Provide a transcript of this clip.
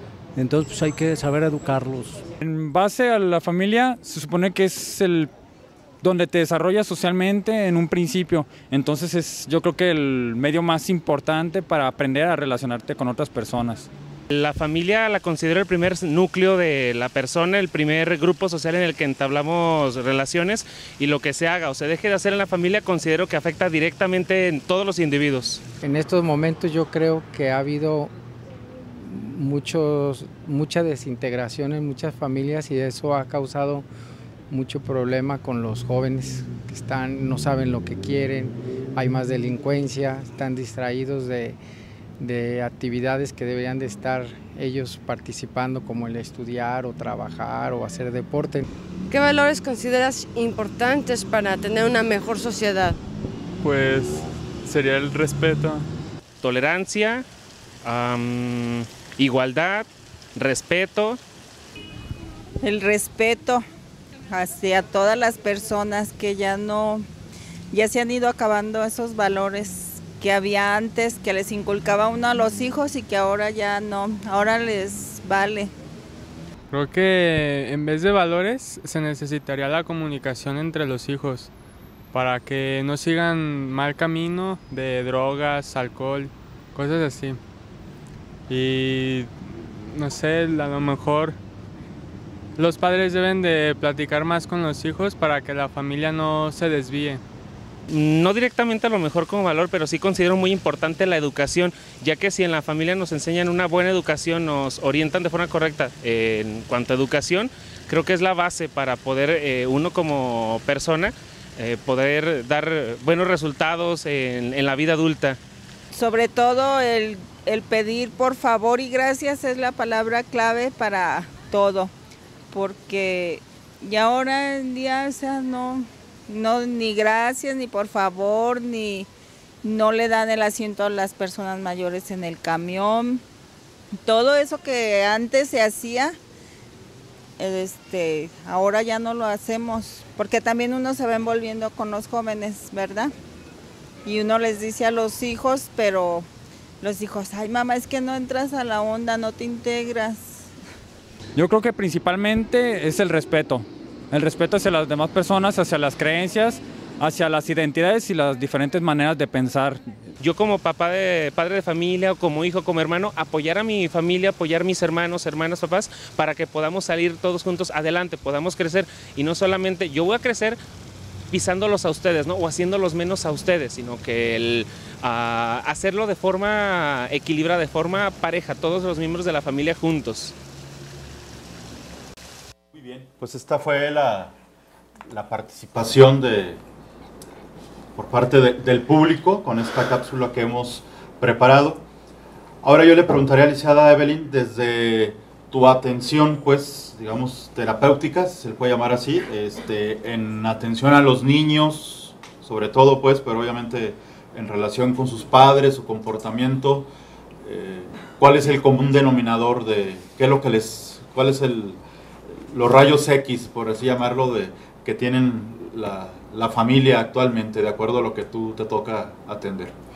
entonces pues hay que saber educarlos. En base a la familia se supone que es el donde te desarrollas socialmente en un principio. Entonces es yo creo que el medio más importante para aprender a relacionarte con otras personas. La familia la considero el primer núcleo de la persona, el primer grupo social en el que entablamos relaciones y lo que se haga o se deje de hacer en la familia considero que afecta directamente en todos los individuos. En estos momentos yo creo que ha habido muchos, mucha desintegración en muchas familias y eso ha causado mucho problema con los jóvenes que están, no saben lo que quieren, hay más delincuencia, están distraídos de de actividades que deberían de estar ellos participando, como el estudiar o trabajar o hacer deporte. ¿Qué valores consideras importantes para tener una mejor sociedad? Pues sería el respeto. Tolerancia, igualdad, respeto. El respeto hacia todas las personas que ya no, ya se han ido acabando esos valores que había antes, que les inculcaba uno a los hijos y que ahora ya no, ahora les vale. Creo que en vez de valores se necesitaría la comunicación entre los hijos para que no sigan mal camino de drogas, alcohol, cosas así. Y no sé, a lo mejor los padres deben de platicar más con los hijos para que la familia no se desvíe no directamente a lo mejor como valor, pero sí considero muy importante la educación, ya que si en la familia nos enseñan una buena educación, nos orientan de forma correcta en cuanto a educación, creo que es la base para poder eh, uno como persona eh, poder dar buenos resultados en, la vida adulta. sobre todo el, el pedir por favor y gracias es la palabra clave para todo, porque ya ahora en día, o sea, no, no, ni gracias, ni por favor, ni no le dan el asiento a las personas mayores en el camión. Todo eso que antes se hacía, este, ahora ya no lo hacemos, porque también uno se va envolviendo con los jóvenes, ¿verdad? Y uno les dice a los hijos, pero los hijos, ay mamá, es que no entras a la onda, no te integras. Yo creo que principalmente es el respeto, el respeto hacia las demás personas, hacia las creencias, hacia las identidades y las diferentes maneras de pensar. Yo como papá de padre de familia o como hijo, como hermano, apoyar a mi familia, apoyar a mis hermanos, hermanas, papás, para que podamos salir todos juntos adelante, podamos crecer y no solamente yo voy a crecer pisándolos a ustedes, ¿no? O haciéndolos menos a ustedes, sino que el uh, hacerlo de forma equilibrada, de forma pareja, todos los miembros de la familia juntos. Bien, pues esta fue la, la participación de, por parte de, del público con esta cápsula que hemos preparado. Ahora yo le preguntaría a Lisiada Evelyn, desde tu atención, pues, digamos, terapéutica, se le puede llamar así, este, en atención a los niños, sobre todo, pues, pero obviamente en relación con sus padres, su comportamiento, eh, ¿cuál es el común denominador de qué es lo que les, cuál es el, los rayos X, por así llamarlo, de que tienen la, la familia actualmente, de acuerdo a lo que tú te toca atender?